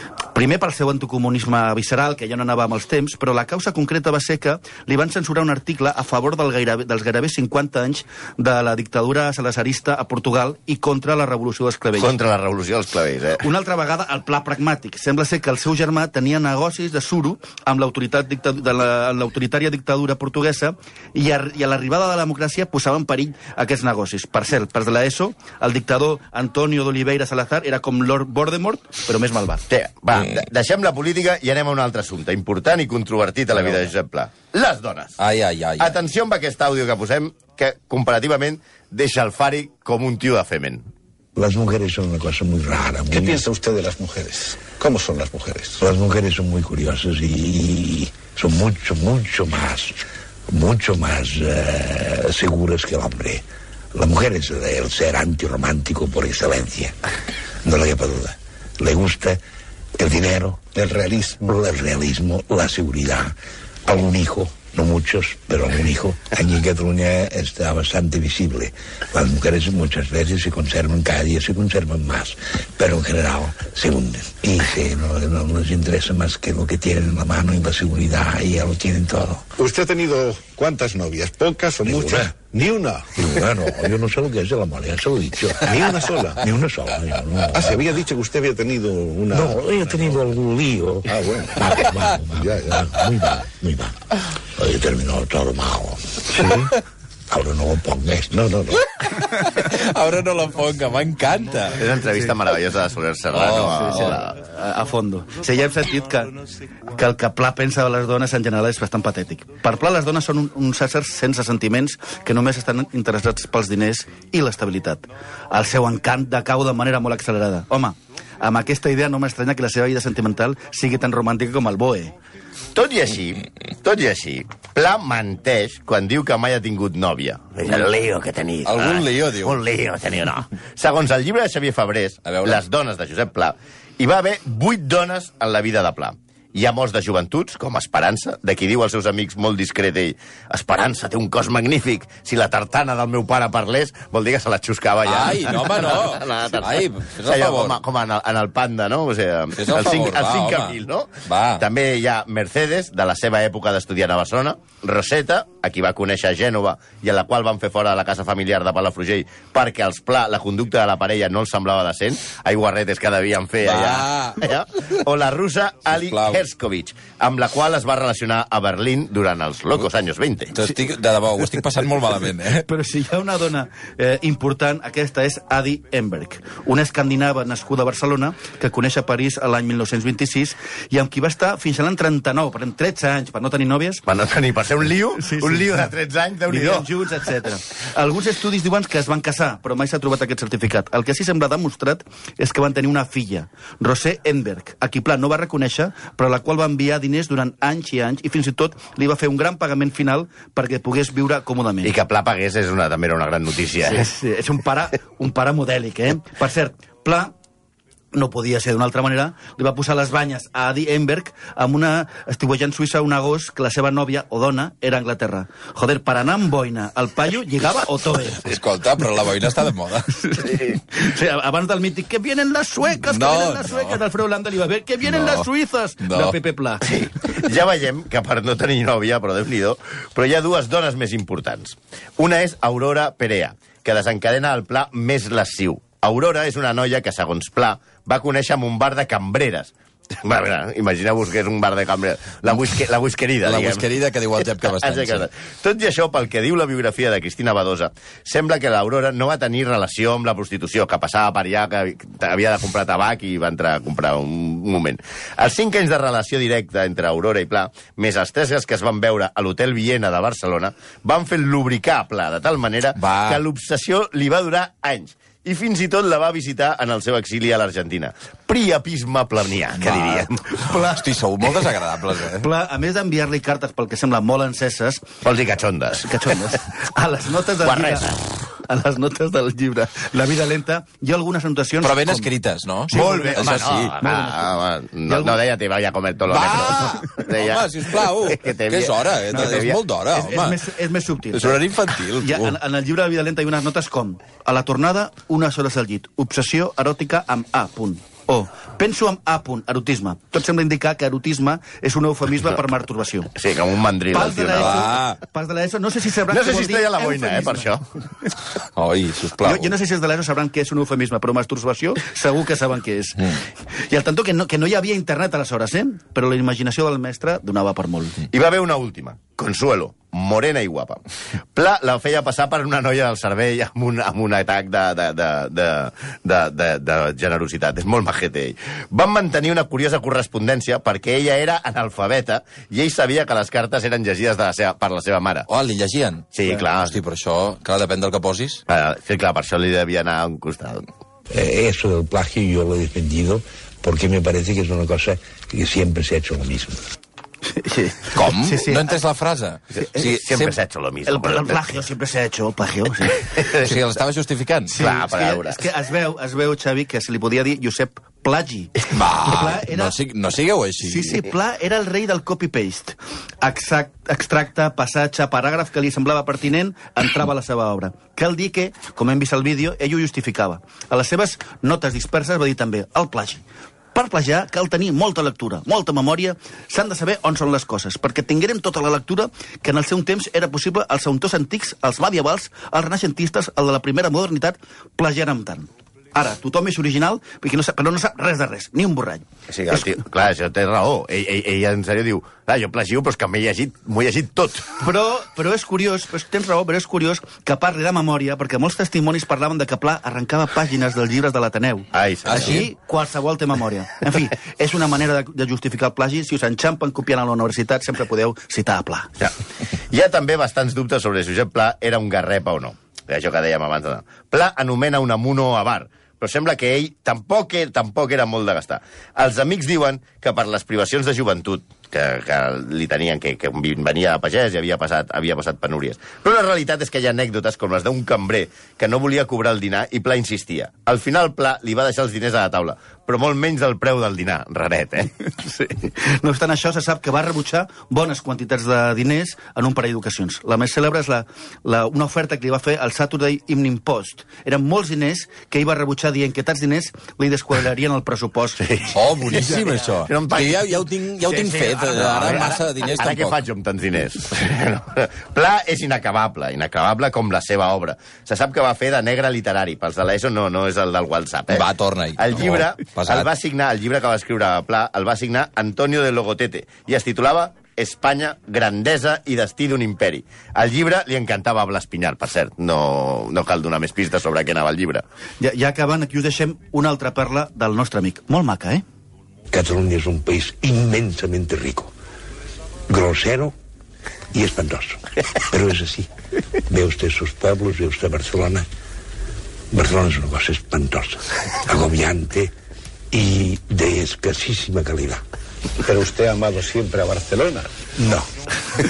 Primer pel seu anticomunisme visceral, que ja no anava amb els temps, però la causa concreta va ser que li van censurar un article a favor del gairebé, dels gairebé 50 anys de la dictadura salazarista a Portugal i contra la revolució dels clavells. Contra la revolució dels clavells, eh? Una altra vegada, el pla pragmàtic. Sembla ser que el seu germà tenia negocis de suro amb l'autoritat dicta... de la- l'autoritària dictadura portuguesa i, a, i a l'arribada de la democràcia posava en perill aquests negocis. Per cert, per la ESO, el dictador Antonio d'Oliveira Salazar era com Lord Voldemort, però més malvat. Té, va, de- deixem la política i anem a un altre assumpte important i controvertit a la vida de Josep Pla. Les dones. Ah, Ai, ai, ai. ai. Atenció amb aquest àudio que posem, que comparativament deixa el Fari com un tio de femen. Las mujeres son una cosa muy rara. Muy... ¿Qué piensa usted de las mujeres? ¿Cómo son las mujeres? Las mujeres son muy curiosas y, y son mucho, mucho más, mucho más eh, seguras que el hombre. La mujer es el ser antirromántico por excelencia. No le quepa duda. Le gusta el dinero, El realismo. el realismo, la seguridad, algún hijo, no muchos, pero algún hijo. Aquí en Cataluña está bastante visible. Las mujeres muchas veces se conservan, cada día se conservan más, pero en general se hunden. Y se- no, no les interesa más que lo que tienen en la mano y la seguridad, y ya lo tienen todo. ¿Usted ha tenido cuántas novias? ¿Pocas o Ninguna. muchas? Ni una. Y bueno, yo no sé lo que es el amor, ya se lo he dicho. Ni una sola. Ni una sola. yo no. Ah, se había dicho que usted había tenido una... No, he tenido algún lío. Ah, bueno. Malo, malo, malo. Ya, ya. Ah, Muy mal, muy mal. He terminado todo malo. ¿Sí? Ahora no lo pongas. No, no, no. Ara no la ponga, m'encanta. És una entrevista sí. meravellosa de Soler Serrano. Oh, a- Sí, a la- a, a fondo. Sí, ja hem sentit que, que el que Pla pensa de les dones en general és bastant patètic. Per Pla, les dones són un, uns éssers sense sentiments que només estan interessats pels diners i l'estabilitat. El seu encant decau de manera molt accelerada. Home, amb aquesta idea no m'estranya que la seva vida sentimental sigui tan romàntica com el Boe. Tot i així, tot i així, Pla menteix quan diu que mai ha tingut nòvia. El lío que tenia. Algun Ah, lío, diu. Un lío tenia, no. Segons el llibre de Xavier Fabrés, A veure. Les dones de Josep Pla, hi va haver vuit dones en la vida de Pla. Hi ha molts de joventuts, com Esperança, de qui diu als seus amics molt discret ell Esperança té un cos magnífic. Si la tartana del meu pare parlés, vol dir que se la xuscava ja. Ai, no, home, no. La tartana. Ai, fes el Allò, favor. Com, a, com en, el, en el panda, no? O sigui, Fes el favor, el va, 5 home. mil, no? Va. També també hi ha Mercedes, de la seva època d'estudiant a Barcelona, Rosetta, a qui va conèixer a Gènova i a la qual van fer fora de la casa familiar de Palafrugell perquè els pla, la conducta de la parella no els semblava decent, ai guarretes que devien fer Va. allà, allà, o la russa Ali Sisplau. Herskovich, amb la qual es va relacionar a Berlín durant els locos anys 20. T'ho Estic, de debò, ho estic passant molt malament, eh? Però si hi ha una dona eh, important, aquesta és Adi Enberg, una escandinava nascuda a Barcelona que coneix a París a l'any 1926 i amb qui va estar fins a l'any 39, per tant, 13 anys, per no tenir nòvies, Va no tenir per ser un lío, Sí, sí, sí. sí. un lío de 13 anys, déu nhi vivien junts, etc. Alguns estudis diuen que es van casar, però mai s'ha trobat aquest certificat. El que sí sembla demostrat és que van tenir una filla, Rosé Enberg, a qui Pla no va reconèixer, però a la qual va enviar diners durant anys i anys, i fins i tot li va fer un gran pagament final perquè pogués viure còmodament. I que Pla pagués és una, també era una gran notícia. eh? Sí, Sí. és, és un pare, un pare modèlic, eh? Per cert, Pla no podia ser d'una altra manera, li va posar les banyes a Adi Enberg amb una estiuejant suïssa un agost que la seva nòvia o dona era a Anglaterra. Joder, per anar amb boina, el paio lligava o toe. Escolta, però la boina està de moda. Sí, abans del mític, que vienen las suecas, No, que vienen las no. suecas, d'Alfredo Landa li va ver, que vienen No. las suïsses, No. de Pepe Pla. Sí, ja veiem que per no tenir nòvia, però déu nhi però hi ha dues dones més importants. Una és Aurora Perea, que desencadena el pla més lasciu. Aurora és una noia que, segons Pla, va conèixer en un bar de cambreres. Va, mira, Imagineu-vos que és un bar de cambreres. La, whisky, la whiskerida, La diguem. whiskerida que diu el Jep Cabestany, Ah, Jep sí. Cabestany. Tot i això, pel que diu la biografia de Cristina Badosa, sembla que l'Aurora no va tenir relació amb la prostitució, que passava per allà, que havia de comprar tabac i va entrar a comprar un moment. Els cinc anys de relació directa entre Aurora i Pla, més els tres que es van veure a l'Hotel Viena de Barcelona, van fer lubricar a Pla de tal manera Va. que l'obsessió li va durar anys i fins i tot la va visitar en el seu exili a l'Argentina. Priapisme planià, que Va. diríem. Hosti, sou molt desagradables, eh? Pla, a més d'enviar-li cartes pel que sembla molt enceses, Vols dir catxondes? cachondos. A les notes del llibre... Guarrers. a les notes del llibre La vida lenta, hi ha algunes anotacions... Però ben com- escrites, no? Sí, Molt bé, Això home, sí. No, ah, home, no, no deia te vaya a comer todo lo Va! negro. Home, sisplau, que és hora, eh? És havia- molt d'hora, és, és, home. més, és més subtil. És un horari infantil, Hi ha, tu. en, en el llibre de la vida lenta hi ha unes notes com A la tornada, unes hores al llit. Obsessió eròtica amb A, punt. O penso amb A, punt, erotisme. Tot sembla indicar que erotisme és un eufemisme per masturbació. Sí, com un mandril. Pas el de tio, no? Ah. Va. l'ESO, pas de l'ESO, no sé si sabran No sé si què vol es dir treia la boina, eh, per eufemisme. això. Oi, sisplau. Jo, jo no sé si els de l'ESO sabran què és un eufemisme, però masturbació segur que saben què és. Mm. I al tanto que no, que no hi havia internet aleshores, eh? però la imaginació del mestre donava per molt. I va haver una última. Consuelo, morena i guapa. Pla la feia passar per una noia del cervell amb un, amb un atac de, de, de, de, de, de, de generositat. És molt majete, ell. Van mantenir una curiosa correspondència perquè ella era analfabeta i ell sabia que les cartes eren llegides de la seva, per la seva mare. Oh, li llegien? Sí, clar. Hosti, però això, clar, depèn del que posis. Eh, sí, clar, per això li devia anar a un costat. Eh, Eso del plagio yo lo he defendido porque me parece que es una cosa que siempre se ha hecho lo mismo. Sí. Mm. Com? Sí, sí. No he entès la frase. Sí, sempre sem- s'ha hecho lo mismo. El, el plagio sempre s'ha hecho, el plagio. Sí. O sigui, l'estava justificant. Sí. Clar, és, per que, veure. és que es veu, es veu, Xavi, que se li podia dir Josep Plagi. Va, Pla no, sig no sigueu així. Sí, eh, sí, Pla era el rei del copy-paste. Exact, extracte, passatge, paràgraf que li semblava pertinent, entrava a la seva obra. Cal dir que, com hem vist al vídeo, ell ho justificava. A les seves notes disperses va dir també el plagi. Per plagiar cal tenir molta lectura, molta memòria, s'han de saber on són les coses, perquè tinguérem tota la lectura que en el seu temps era possible als autors antics, als medievals, als renaixentistes, el de la primera modernitat, plagiàrem tant. Ara, tothom és original, perquè no sap, però no sap res de res, ni un borrall. Sí, eh, el tio, clar, això té raó. Ell, ell, ell en sèrio diu, clar, jo plagio, però és que m'he llegit, m'ho he llegit tot. Però, però és curiós, però tens raó, però és curiós que parli de memòria, perquè molts testimonis parlaven de que Pla arrencava pàgines dels llibres de l'Ateneu. Ai, senyor. Així, qualsevol té memòria. En fi, és una manera de, de justificar el plagi. Si us enxampen copiant a la universitat, sempre podeu citar a Pla. Ja. Hi ha també bastants dubtes sobre si Josep Pla era un garrepa o no. Això que dèiem abans. De... Pla anomena un amuno a bar, però sembla que ell tampoc, e- tampoc era molt de gastar. Els amics diuen que per les privacions de joventut que, que li tenien, que, que venia de pagès i havia passat, havia passat penúries. Però la realitat és que hi ha anècdotes com les d'un cambrer que no volia cobrar el dinar i Pla insistia. Al final Pla li va deixar els diners a la taula, però molt menys del preu del dinar. Raret, eh? Sí. No obstant això, se sap que va rebutjar bones quantitats de diners en un parell d'ocasions. La més cèlebre és la, la, una oferta que li va fer el Saturday Evening Post. Eren molts diners que ell va rebutjar dient que tants diners li desquadrarien el pressupost. Sí. Oh, boníssim, això. Que no em Que paguin. ja, ja ho tinc, ja ho tinc fet. no, Ara, veure, massa de diners ara tampoc. què faig jo amb tants diners? Pla és inacabable, inacabable com la seva obra. Se sap que va fer de negre literari, pels de l'ESO no, no és el del WhatsApp. Eh? Va, torna-hi. El llibre, No, pesat. el va signar, el llibre que va escriure Pla, el va signar Antonio de Logotete, i es titulava Espanya, grandesa i destí d'un imperi. El llibre li encantava a Blas Pinyar, per cert. No, no cal donar més pistes sobre què anava el llibre. Ja, ja acabant, aquí us deixem una altra perla del nostre amic. Molt maca, eh? Cataluña es un país inmensamente rico, grosero y espantoso. Pero es así. Ve usted sus pueblos, ve usted Barcelona. Barcelona es una cosa espantosa, agobiante y de escasísima calidad. Pero usted ha amado siempre a Barcelona. No.